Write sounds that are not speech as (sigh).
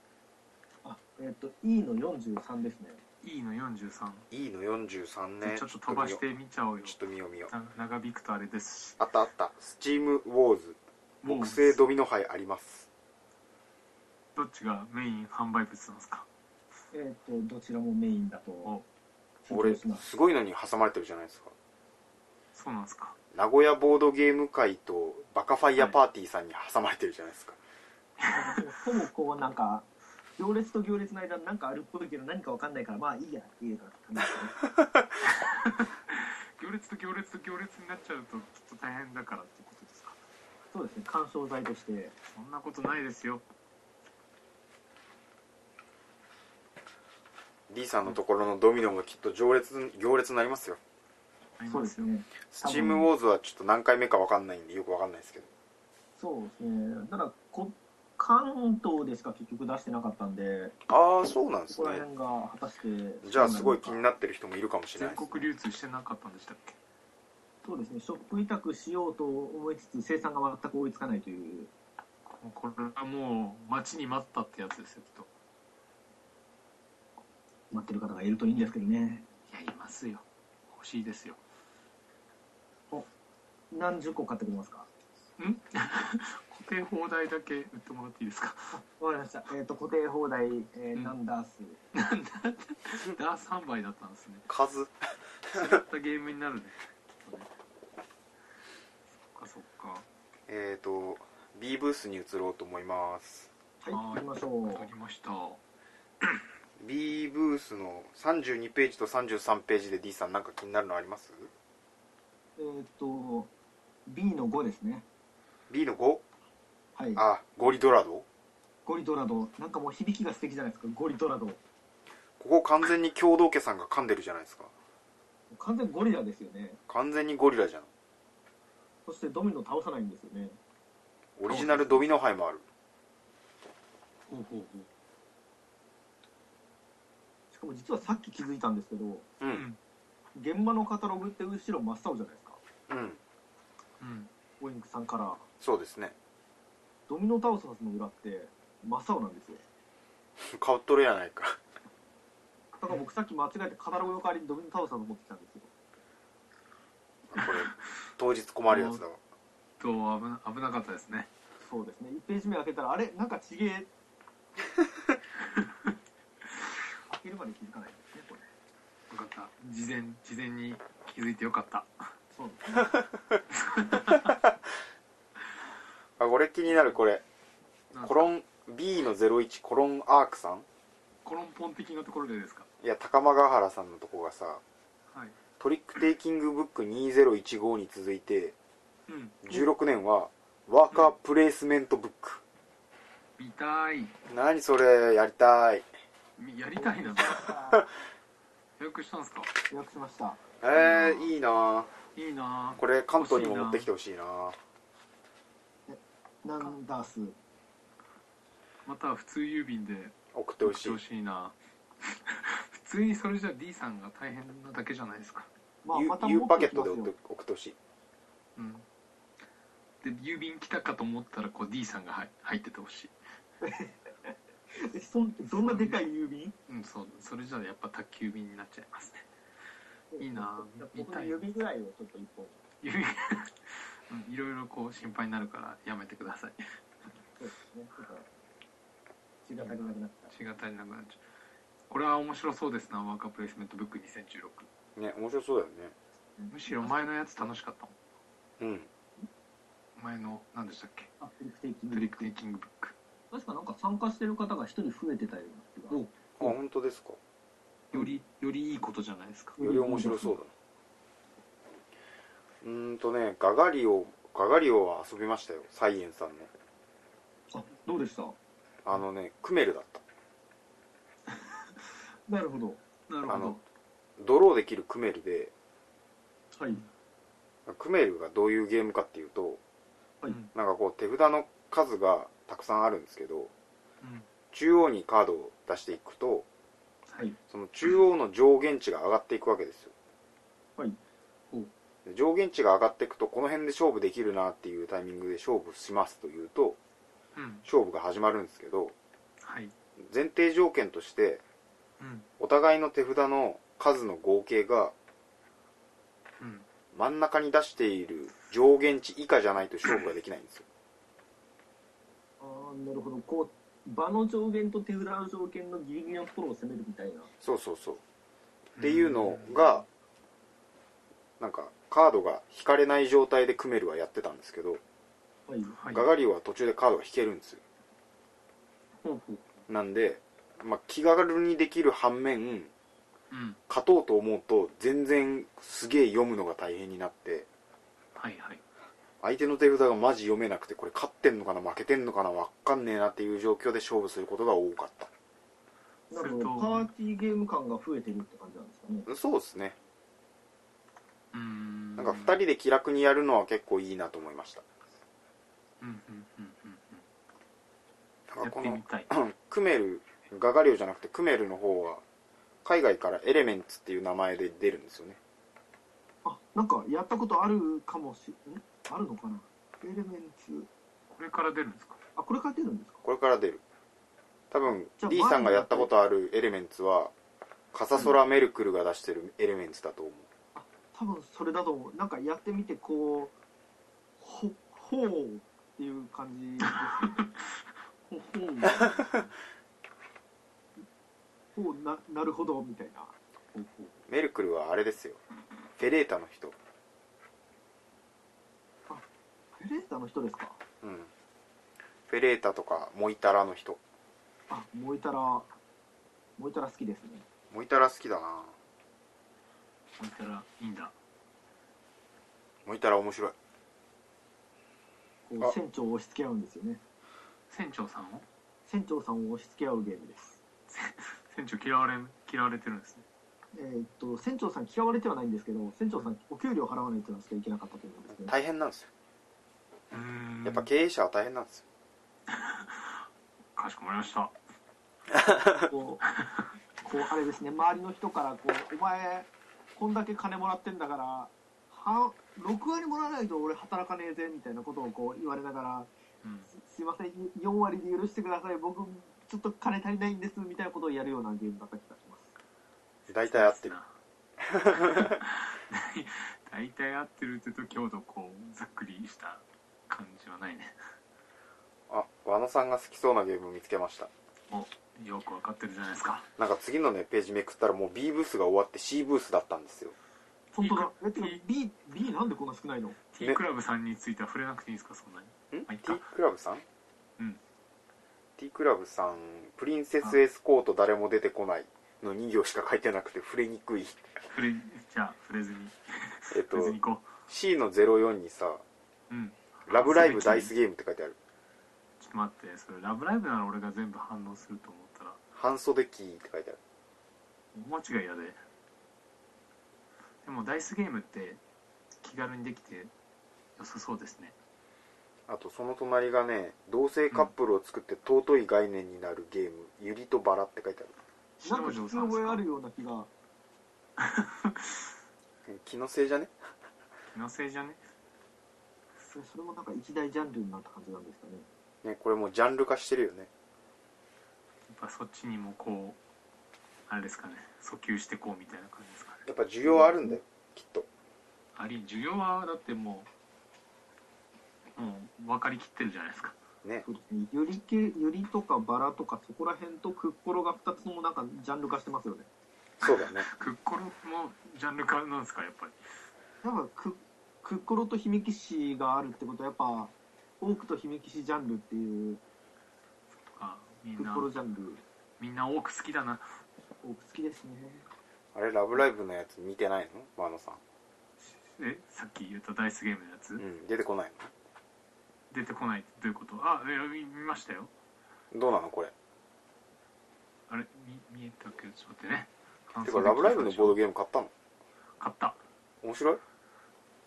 あえっ、と E の43ですね。 E の43、 E の43ねちょっと飛ばしちてょっと見よみちゃおううよちょっと見よう見ような長引くとあれですしあったあったスチームウォーズもう木製ドミノ杯ありますどっちがメイン販売物なんですかえっ、とどちらもメインだとお。俺します。すごいのに挟まれてるじゃないですかそうなんですか名古屋ボードゲーム会とバカファイアパーティーさんに挟まれてるじゃないですか、ほぼこうなんか行列と行列の間なんかあるっぽいけど何かわかんないからまあいいやっていう感じ行列と行列と行列になっちゃうとちょっと大変だからってことですかそうですね緩衝材としてそんなことないですよ D さんのところのドミノもきっと行列行列になりますよありそうまですすよねスチームウォーズはちょっと何回目か分かんないんでよく分かんないですけどそうですねただこ関東でしか結局出してなかったんでああそうなんでそすこらね辺が果たしてじゃあすごい気にるなってる人もいるかもしれな全いです国流通してなかったんでしたっけそうですねショップ委託しようと思いつつ生産が全く追いつかないというもうこれはもう待ちに待ったってやつですよきっと待ってる方がいるといいんですけどねいやいますよ欲しいですよ何十個買ってくれますかん固定放題だけ売ってもらっていい (laughs) ですかわかりました、えー、と固定放題、えーうんナンダースダース販売だったんですね数違ったゲームになるねきっとねそっかそっかえっ、ー、と B ブースに移ろうと思いますはいはーい行きましょうわかりました B ブースの32ページと33ページで D さんなんか気になるのありますえっ、と B の5ですね B の 5? はいあゴリドラドゴリドラドなんかもう響きが素敵じゃないですかゴリドラドここ完全に共同家さんが噛んでるじゃないですか完全にゴリラですよね完全にゴリラじゃんそしてドミノ倒さないんですよねオリジナルドミノ杯もあるほうほうほうしかも実はさっき気づいたんですけどうん現場のカタログって後ろ真っ青じゃないですかうんうんオインクさんからそうですねドミノ倒すはずの裏って真っ青なんですよ買うっとるやないかだから僕さっき間違えてカタログの代わりにドミノ倒すはず持ってきたんですよ (laughs) これ当日困るやつだわと危な危なかったですねそうですね1ページ目開けたらあれなんかちげえ (laughs) 開けるまで気づかないんですねこれよかった事前事前に気づいてよかったそうですねあこれ気になるこれなんコロン B の01コロンアークさんコロンポン的なところでですかいや高間ヶ原さんのとこがさはいトリックテイキングブック2015に続いてうん16年はワーカープレイスメントブック見たい何それやりたいみやりたい (laughs) な予約したんですか予約しましたえー、いいないいなこれ関東にも持ってきてほしいななんだすまた普通郵便で送って送ほっしていほしいな普通にそれじゃ D さんが大変なだけじゃないですかまあ U, また U 持パっケてッきトまです送よって送ってほしいうんで郵便来たかと思ったらこう D さんが入入っててほしいえそんどんなでかい郵便うんそうそれじゃやっぱ宅急便になっちゃいますねいいなぁじゃあ見僕たのい予備ぐらいをちょっと一本郵便 (laughs) うんいろいろこう心配になるからやめてくださいそうですねちょっと血が足りなくなった血が足りなくなっちゃうこれは面白そうですなワーカープレイスメントブック2016ね面白そうだよねむしろ前のやつ楽しかったもうんん前の何でしたっけあトリックテイキトングリックテイキングブック確かなんか参加してる方が一人増えてたような気あが本当ですかよりよりいいことじゃないですかより面白そうだなうーんとねガガリオガガリオは遊びましたよサイエンさんのあどうでしたあのねクメルだったなるほどなるあほのどドローできるクメルではいクメルがどういうゲームかっていうとはいうんなんかこう手札の数がたくさんあるんですけどうん中央にカードを出していくとはいその中央の上限値が上がっていくわけですよはいほうで上限値が上がっていくとこの辺で勝負できるなっていうタイミングで勝負しますというとうん勝負が始まるんですけどはい前提条件としてうんお互いの手札の数の合計がうん真ん中に出している上限値以下じゃないと勝負ができないんですよああなるほどこう場の上限と手札の上限のギリギリのところを攻めるみたいなそうそうそうっていうのがなんかカードが引かれない状態でクメルはやってたんですけどはいはいガガリオは途中でカードが引けるんですよほうほうなんで、まあ、気軽にできる反面うん勝とうと思うと全然すげえ読むのが大変になってはいはい相手の手札がマジ読めなくてこれ勝ってんのかな負けてんのかなわかんねえなっていう状況で勝負することが多かっなするほるどとパーティーゲーム感が増えてるって感じなんですかねたそうですねうーんなんか2人で気楽にやるのは結構いいなと思いましたうんうんうんうんうんなやんかこってのみたいクメルガガリオじゃなくてクメルの方は海外からエレメンツっていう名前で出るんですよねあなんかやったことあるかもしんあるのかなエレメンツこれから出るんですかあこれから出るんですかこれから出る多分じゃあ D さんがやったことあるエレメンツはカサソラ・メルクルが出してるエレメンツだと思う多分それだと思うなんかやってみてこうほほうっていう感じですよ (laughs) ほほうほうななるほどみたいなほうほうメルクルはあれですよフェレータの人フェレータの人ですかうんフェレータとかモイタラの人あ燃えたら燃えたら好きですねモイタラ好きだな置いたらいいんだモイタラ面白いこあう船長を押し付け合うんですよね船長さんを船長さんを押し付け合うゲームです船長嫌われ嫌われてるんですねえーっと船長さん嫌われてはないんですけど船長さんお給料払わないというのはしかいけなかったと思うんですけど大変なんですようーんやっぱ経営者は大変なんですよかしこまりましたこう、こうあれですね、周りの人からこう、お前、こんだけ金もらってんだから、半6割もらわないと俺働かねえぜみたいなことをこう言われながら、うんすすいません、4割で許してください、僕、ちょっと金足りないんですみたいなことをやるようなゲームだった気がします。大体合ってる (laughs) 大体合ってるってと今日とこうざっくりした感じはないねあ和野さんが好きそうなゲーム見つけましたよくわかってるじゃないですかなんか次のねページめくったらもう B ブースが終わって C ブースだったんですよ本当だ。え、てかい B、B なんでこんな少ないの T クラブさんについては触れなくていいですかそんなにんまあいっ T かクラブさんうん T クラブさんプリンセスエスコート誰も出てこないの2行しか書いてなくて触れにくい触れじゃあ触れずにえっと触れずに行こ C の04にさううん「ラブライブダイスゲーム」って書いてあるちょっと待ってそれ「ラブライブ!」なら俺が全部反応すると思ったら「半袖キー」って書いてある大間違いやででもダイスゲームって気軽にできて良さそうですねあとその隣がね「同性カップルを作って尊い概念になるゲームゆりとバラ」って書いてあなんか聞き覚えあるような気が。る気のせいじゃね気のせいじゃねそれそれもなんか一大ジャンルになった感じなんですかね。ねこれもうジャンル化してるよねやっぱそっちにもこうあれですかね訴求してこうみたいな感じですかねやっぱ需要あるんだよきっとあり需要はだってもうもう分かりきってるじゃないですかねそうですね。ゆり系、ゆりとかバラとかそこら辺とクッコロが2つともなんかジャンル化してますよね。そうだね (laughs) クッコロもジャンル化なんですかやっぱりやっぱククッコロと姫騎士があるってことはやっぱオークと姫騎士ジャンルっていうあみクんッなコロジャンルみんな多く好きだなオーク好きですねあれ「ラブライブ!」のやつ見てないの和野さん、えさっき言ったダイスゲームのやつ、うん、出てこない出てこないってどういうことあいや見見ましたよのどうなのこれあれ見見えたけどちょっと待ってねてか「ラブライブ!」のボードゲーム買ったの買った面白い